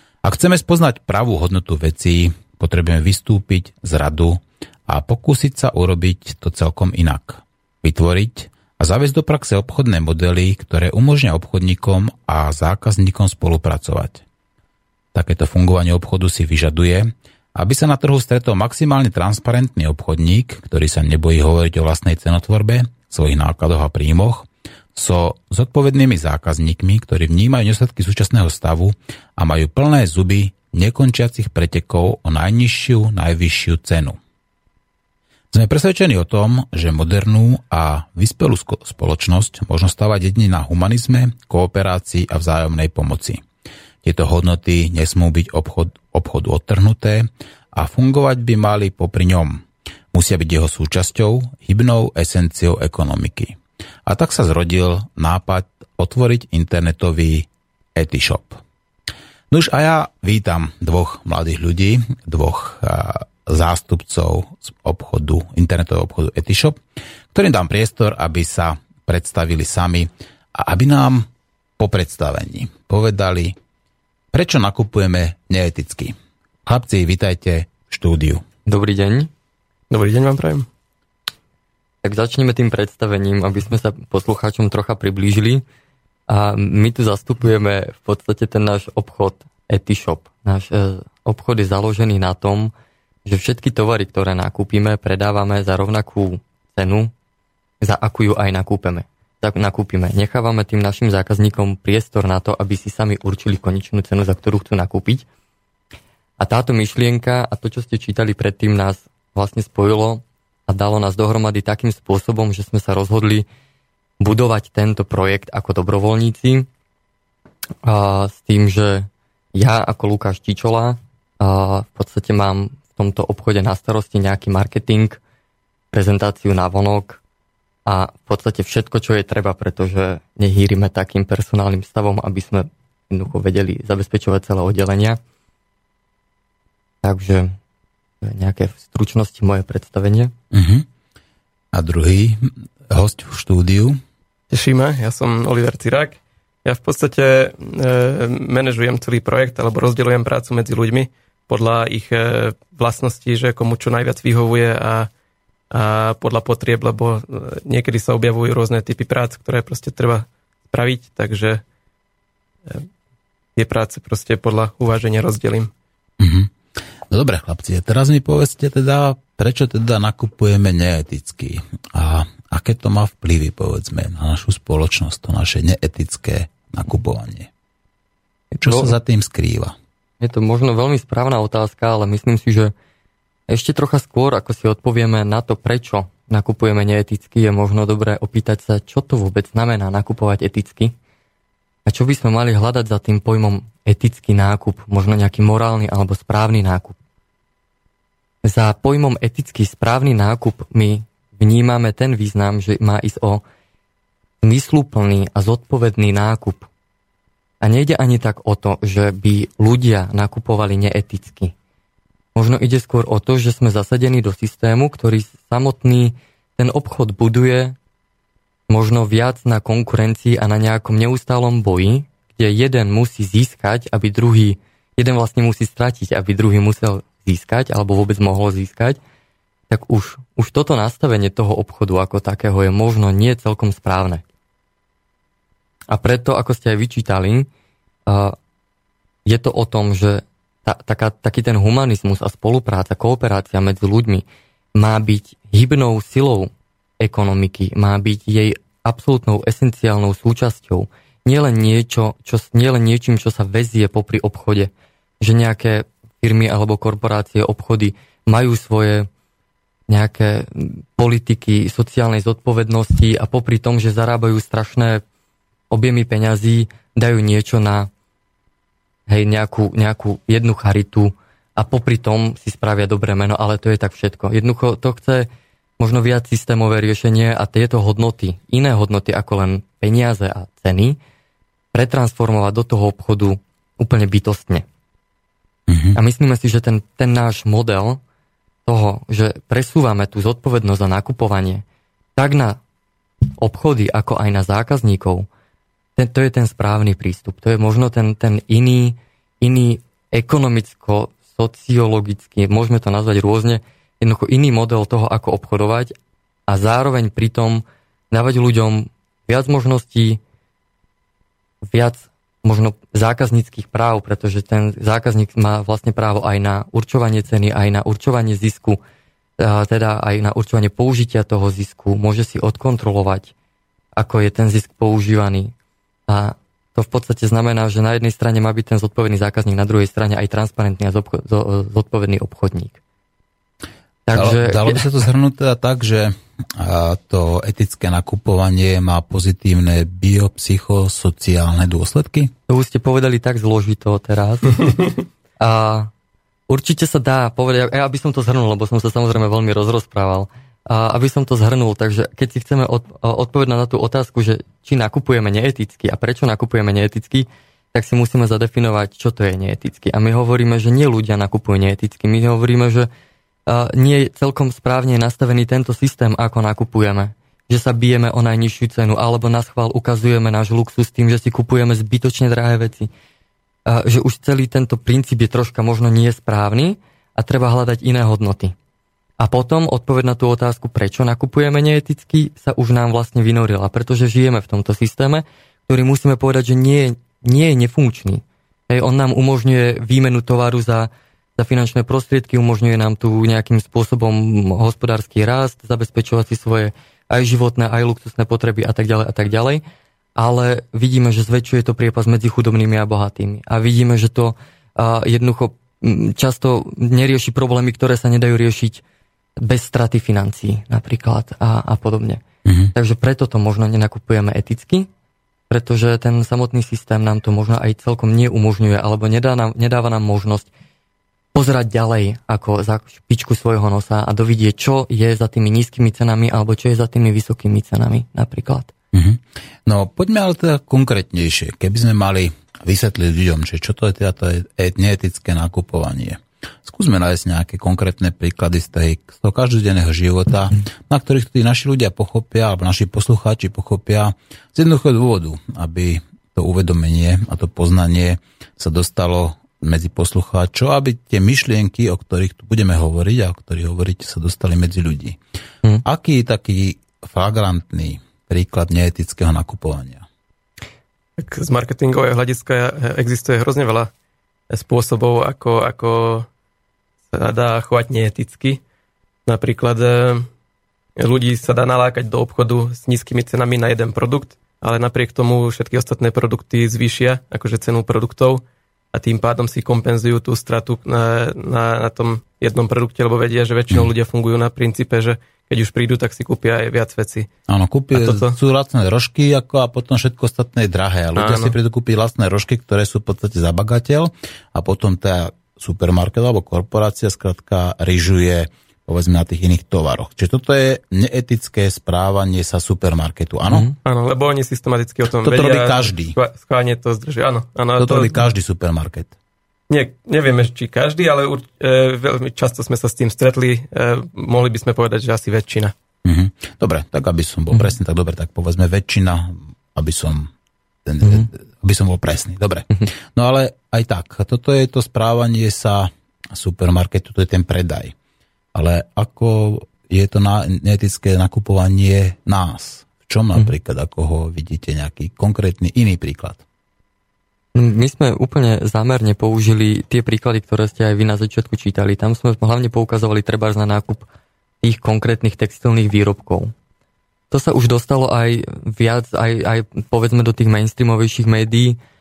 Ak chceme spoznať pravú hodnotu vecí, potrebujeme vystúpiť z radu a pokúsiť sa urobiť to celkom inak. Vytvoriť a zaviesť do praxe obchodné modely, ktoré umožňa obchodníkom a zákazníkom spolupracovať. Takéto fungovanie obchodu si vyžaduje, aby sa na trhu stretol maximálne transparentný obchodník, ktorý sa nebojí hovoriť o vlastnej cenotvorbe, svojich nákladoch a príjmoch, so zodpovednými zákazníkmi, ktorí vnímajú nedostatky súčasného stavu a majú plné zuby nekončiacich pretekov o najnižšiu, najvyššiu cenu. Sme presvedčení o tom, že modernú a vyspelú spoločnosť možno stavať jedine na humanizme, kooperácii a vzájomnej pomoci. Tieto hodnoty nesmú byť obchod, obchodu odtrhnuté a fungovať by mali popri ňom. Musia byť jeho súčasťou, hybnou esenciou ekonomiky. A tak sa zrodil nápad otvoriť internetový e-shop. Nuž a ja vítam dvoch mladých ľudí, dvoch zástupcov z obchodu, internetového obchodu Etishop, ktorým dám priestor, aby sa predstavili sami a aby nám po predstavení povedali, prečo nakupujeme neeticky. Chlapci, vitajte v štúdiu. Dobrý deň. Dobrý deň vám prajem. Tak začneme tým predstavením, aby sme sa poslucháčom trocha priblížili. A my tu zastupujeme v podstate ten náš obchod Etishop. Náš e, obchod je založený na tom, že všetky tovary, ktoré nakúpime, predávame za rovnakú cenu, za akú ju aj nakúpeme. Nakúpime. Nechávame tým našim zákazníkom priestor na to, aby si sami určili konečnú cenu, za ktorú chcú nakúpiť. A táto myšlienka a to, čo ste čítali predtým, nás vlastne spojilo a dalo nás dohromady takým spôsobom, že sme sa rozhodli budovať tento projekt ako dobrovoľníci a s tým, že ja ako Lukáš Čičola a v podstate mám tomto obchode na starosti nejaký marketing, prezentáciu na vonok a v podstate všetko, čo je treba, pretože nehýrime takým personálnym stavom, aby sme jednoducho vedeli zabezpečovať celé oddelenia. Takže nejaké v stručnosti moje predstavenie. Uh-huh. A druhý host v štúdiu? Teší ma, ja som Oliver Cirák. Ja v podstate e, manažujem celý projekt alebo rozdeľujem prácu medzi ľuďmi podľa ich e, vlastností, že komu čo najviac vyhovuje a, a podľa potrieb, lebo e, niekedy sa objavujú rôzne typy prác, ktoré proste treba spraviť, takže e, tie práce proste podľa uváženia rozdelím. Uh-huh. No dobre, chlapci, teraz mi povedzte teda, prečo teda nakupujeme neeticky a aké to má vplyvy, povedzme, na našu spoločnosť, to naše neetické nakupovanie. Čo no, sa za tým skrýva? Je to možno veľmi správna otázka, ale myslím si, že ešte trocha skôr, ako si odpovieme na to, prečo nakupujeme neeticky, je možno dobré opýtať sa, čo to vôbec znamená nakupovať eticky a čo by sme mali hľadať za tým pojmom etický nákup, možno nejaký morálny alebo správny nákup. Za pojmom etický správny nákup my vnímame ten význam, že má ísť o zmysluplný a zodpovedný nákup. A nejde ani tak o to, že by ľudia nakupovali neeticky. Možno ide skôr o to, že sme zasadení do systému, ktorý samotný ten obchod buduje možno viac na konkurencii a na nejakom neustálom boji, kde jeden musí získať, aby druhý, jeden vlastne musí stratiť, aby druhý musel získať alebo vôbec mohol získať, tak už, už toto nastavenie toho obchodu ako takého je možno nie celkom správne. A preto, ako ste aj vyčítali, je to o tom, že tá, taká, taký ten humanizmus a spolupráca, kooperácia medzi ľuďmi má byť hybnou silou ekonomiky má byť jej absolútnou esenciálnou súčasťou. Nielen, niečo, čo, nielen niečím, čo sa vezie popri obchode. Že nejaké firmy alebo korporácie, obchody majú svoje nejaké politiky sociálnej zodpovednosti a popri tom, že zarábajú strašné objemy peňazí, dajú niečo na hej, nejakú, nejakú jednu charitu a popri tom si spravia dobré meno, ale to je tak všetko. Jednoducho to chce možno viac systémové riešenie a tieto hodnoty, iné hodnoty ako len peniaze a ceny, pretransformovať do toho obchodu úplne bytostne. Mm-hmm. A myslíme si, že ten, ten náš model toho, že presúvame tú zodpovednosť za nakupovanie tak na obchody, ako aj na zákazníkov, ten, to je ten správny prístup. To je možno ten, ten iný, iný ekonomicko-sociologický, môžeme to nazvať rôzne, jednoducho iný model toho, ako obchodovať a zároveň pritom dávať ľuďom viac možností, viac možno zákazníckých práv, pretože ten zákazník má vlastne právo aj na určovanie ceny, aj na určovanie zisku, teda aj na určovanie použitia toho zisku, môže si odkontrolovať, ako je ten zisk používaný. A to v podstate znamená, že na jednej strane má byť ten zodpovedný zákazník, na druhej strane aj transparentný a zodpovedný obchodník. Takže... Dalo, dalo by sa to zhrnúť teda tak, že to etické nakupovanie má pozitívne biopsychosociálne dôsledky? To už ste povedali tak zložito teraz. A určite sa dá povedať, ja by som to zhrnul, lebo som sa samozrejme veľmi rozrozprával. A aby som to zhrnul, takže keď si chceme od, odpovedať na tú otázku, že či nakupujeme neeticky a prečo nakupujeme neeticky, tak si musíme zadefinovať, čo to je neeticky. A my hovoríme, že nie ľudia nakupujú neeticky. My hovoríme, že nie je celkom správne nastavený tento systém, ako nakupujeme. Že sa bijeme o najnižšiu cenu, alebo na schvál ukazujeme náš luxus tým, že si kupujeme zbytočne drahé veci. Že už celý tento princíp je troška možno nie správny a treba hľadať iné hodnoty. A potom odpoveď na tú otázku, prečo nakupujeme neeticky, sa už nám vlastne vynorila, pretože žijeme v tomto systéme, ktorý musíme povedať, že nie, nie je nefunkčný. Hej, on nám umožňuje výmenu tovaru za za finančné prostriedky, umožňuje nám tu nejakým spôsobom hospodársky rast, zabezpečovať si svoje aj životné, aj luxusné potreby a tak ďalej a tak ďalej. Ale vidíme, že zväčšuje to priepas medzi chudobnými a bohatými. A vidíme, že to uh, jednoducho často nerieši problémy, ktoré sa nedajú riešiť bez straty financií napríklad a, a podobne. Mm-hmm. Takže preto to možno nenakupujeme eticky, pretože ten samotný systém nám to možno aj celkom neumožňuje alebo nedá nám, nedáva nám možnosť pozerať ďalej ako za špičku svojho nosa a dovidieť, čo je za tými nízkymi cenami alebo čo je za tými vysokými cenami napríklad. Mm-hmm. No poďme ale teda konkrétnejšie. Keby sme mali vysvetliť ľuďom, že čo to je teda to neetické nakupovanie. Skúsme nájsť nejaké konkrétne príklady z, tej, z toho každodenného života, na ktorých tí naši ľudia pochopia, alebo naši poslucháči pochopia z jednoduchého dôvodu, aby to uvedomenie a to poznanie sa dostalo medzi poslucháčov, aby tie myšlienky, o ktorých tu budeme hovoriť a o ktorých hovoríte, sa dostali medzi ľudí. Hmm. Aký je taký flagrantný príklad neetického nakupovania? Tak z marketingového hľadiska existuje hrozne veľa spôsobov, ako, ako sa dá chovať neeticky. Napríklad e, ľudí sa dá nalákať do obchodu s nízkymi cenami na jeden produkt, ale napriek tomu všetky ostatné produkty zvýšia, akože cenu produktov a tým pádom si kompenzujú tú stratu na, na, na tom jednom produkte, lebo vedia, že väčšinou mhm. ľudia fungujú na princípe, že keď už prídu, tak si kúpia aj viac veci. Áno, kúpia, toto... sú lacné rožky ako, a potom všetko ostatné je drahé. A ľudia Áno. si prídu kúpiť lacné rožky, ktoré sú v podstate za bagateľ a potom tá supermarket alebo korporácia skrátka ryžuje povedzme na tých iných tovaroch. Čiže toto je neetické správanie sa supermarketu, áno? Mm. Áno, lebo oni systematicky o tom toto vedia. robí každý. Schválne to zdrží, áno. áno toto to... robí každý supermarket. Nie, nevieme, či každý, ale e, veľmi často sme sa s tým stretli. E, mohli by sme povedať, že asi väčšina. Mm-hmm. Dobre, tak aby som bol mm-hmm. presný, tak dobre, tak povedzme väčšina, aby som, ten, mm-hmm. aby som bol presný. Dobre. Mm-hmm. No ale aj tak, toto je to správanie sa supermarketu, to je ten predaj ale ako je to na, neetické nakupovanie nás? V čom mhm. napríklad, mm. ako ho vidíte, nejaký konkrétny iný príklad? My sme úplne zámerne použili tie príklady, ktoré ste aj vy na začiatku čítali. Tam sme hlavne poukazovali treba na nákup tých konkrétnych textilných výrobkov. To sa už dostalo aj viac, aj, aj povedzme do tých mainstreamovejších médií